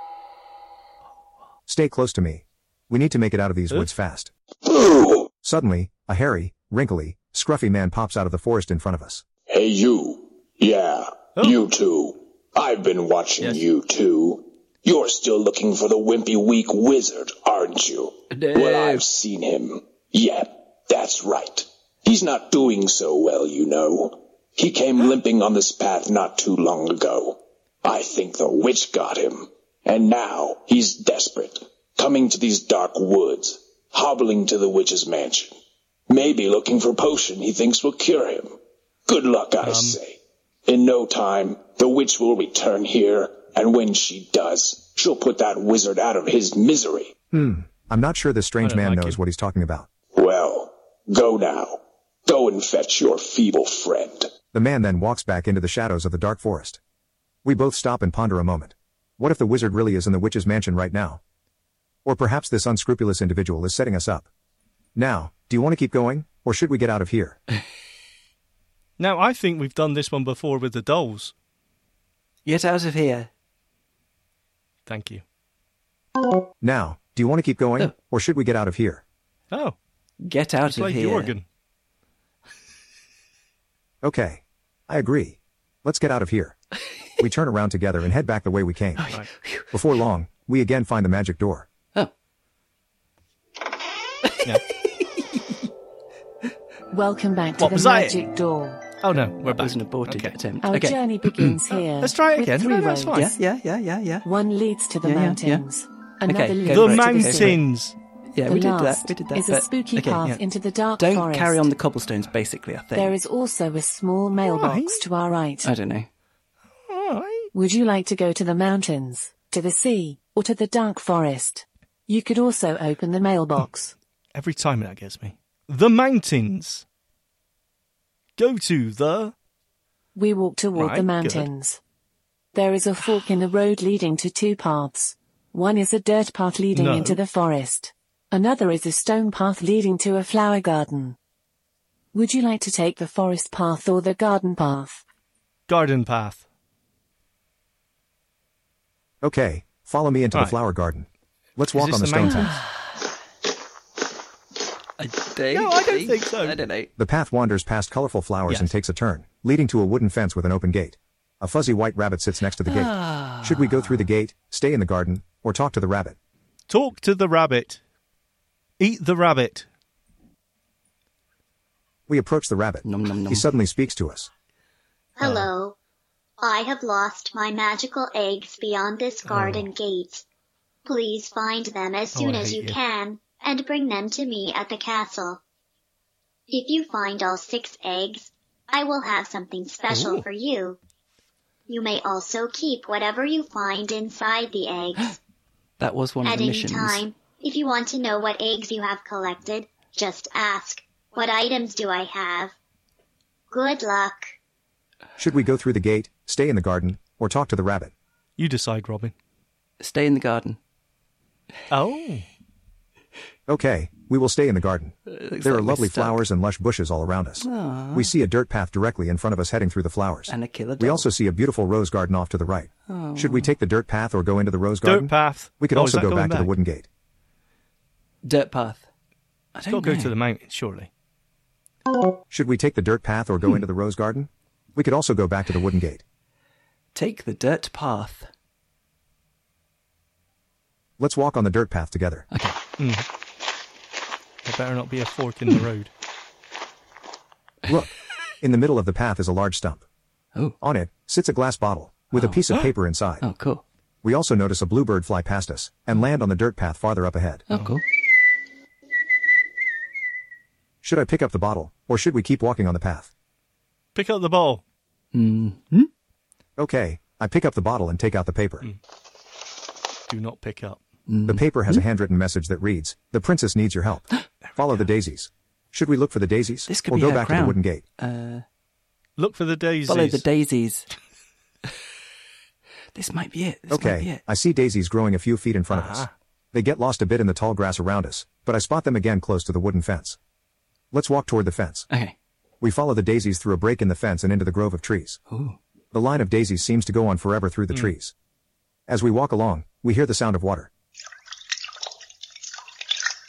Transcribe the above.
Stay close to me. We need to make it out of these woods fast. Suddenly, a hairy, wrinkly, scruffy man pops out of the forest in front of us. Hey, you. Yeah, Who? you two. I've been watching Yes. you two. You're still looking for the wimpy, weak wizard, aren't you? No. Well, I've seen him. Yeah, that's right. He's not doing so well, you know. He came limping on this path not too long ago. I think the witch got him. And now he's desperate, coming to these dark woods, hobbling to the witch's mansion. Maybe looking for potion he thinks will cure him. Good luck, I say. In no time, the witch will return here, and when she does, she'll put that wizard out of his misery. I'm not sure this strange don't man like knows it. what he's talking about. Well, go now. Go and fetch your feeble friend. The man then walks back into the shadows of the dark forest. We both stop and ponder a moment. What if the wizard really is in the witch's mansion right now? Or perhaps this unscrupulous individual is setting us up. Now, do you want to keep going, or should we get out of here? Now I think we've done this one before with the dolls. Get out of here. Thank you. Now, do you want to keep going, Oh. or should we get out of here? Oh, Get out of played here. the organ. Okay. I agree. Let's get out of here. We turn around together and head back the way we came. Before long, we again find the magic door. Welcome back to What the was that? magic door. Oh no, we're That back. was an aborted Okay. attempt. Our okay. journey begins here. Let's try it with again. Three No, no, it's roads. fine. Yeah, yeah, yeah, yeah, yeah. One leads to the Yeah, yeah, yeah. mountains. Another Okay, leads The go for to it. the mountain. sea. mountains. Yeah, The we did that. last We did that. is a but- spooky okay, path yeah. into the dark Don't forest. carry on the cobblestones, basically, I think. There is also a small mailbox Right. to our right. I don't know. All right. Would you like to go to the mountains, to the sea, or to the dark forest? You could also open the mailbox. Every time that gets me. The mountains. Go to the. We walk toward Right, the good. mountains. There is a fork in the road leading to two paths. One is a dirt path leading No. into the forest. Another is a stone path leading to a flower garden. Would you like to take the forest path or the garden path? garden path. Okay, follow me into the Right. flower garden. Let's walk this on the the stone mountain? steps. I don't No, I don't think- think so. I don't know. The path wanders past colorful flowers and Yes. takes a turn, leading to a wooden fence with an open gate. A fuzzy white rabbit sits next to the Ah. gate. Should we go through the gate, stay in the garden, or talk to the rabbit? Talk to the rabbit. Eat the rabbit. We approach the rabbit. Nom, nom, nom. He suddenly speaks to us. Hello. I have lost my magical eggs beyond this garden gate. Please find them as Oh, soon I as hate you you. can and bring them to me at the castle. If you find all six eggs, I will have something special for you. You may also keep whatever you find inside the eggs. That was one of At the any missions. time, if you want to know what eggs you have collected, just ask, What items do I have? Good luck. Should we go through the gate, stay in the garden, or talk to the rabbit? You decide, Robin. Stay in the garden. Oh. Okay, we will stay in the garden. looks There Uh, like are we're lovely stuck. Ah. flowers and lush bushes all around us. We see a dirt path directly in front of us heading through the flowers. And a killer We doll. also see a beautiful rose garden off to the right. Should Oh. we take the dirt path or go into the rose garden? Dirt path. We could Oh, is also that go going back to the wooden gate. Dirt path. I don't Got to go know. to the mountain, surely. Should we take the dirt path Hmm. or go into the rose garden? We could also go back to the wooden gate. Take the dirt path. Let's walk on the dirt path together. There better not be a fork in the road. Look. In the middle of the path is a large stump. Oh. On it sits a glass bottle with a piece of paper inside. Oh, cool. We also notice a bluebird fly past us and land on the dirt path farther up ahead. Oh, cool. Should I pick up the bottle or should we keep walking on the path? Pick up the ball. Okay, I pick up the bottle and take out the paper. Mm-hmm. Do not pick up. The paper has a Hmm. handwritten message that reads, "The princess needs your help. Follow the daisies." Should we look for the daisies This could or be go her back to crown. the wooden gate? Look for the daisies. Follow the daisies. this might be it. This might be Okay, it. I see daisies growing a few feet in front of us. Ah. They get lost a bit in the tall grass around us, but I spot them again close to the wooden fence. Let's walk toward the fence. Okay. We follow the daisies through a break in the fence and into the grove of trees. Ooh. The line of daisies seems to go on forever through the trees. As we walk along, we hear the sound of water.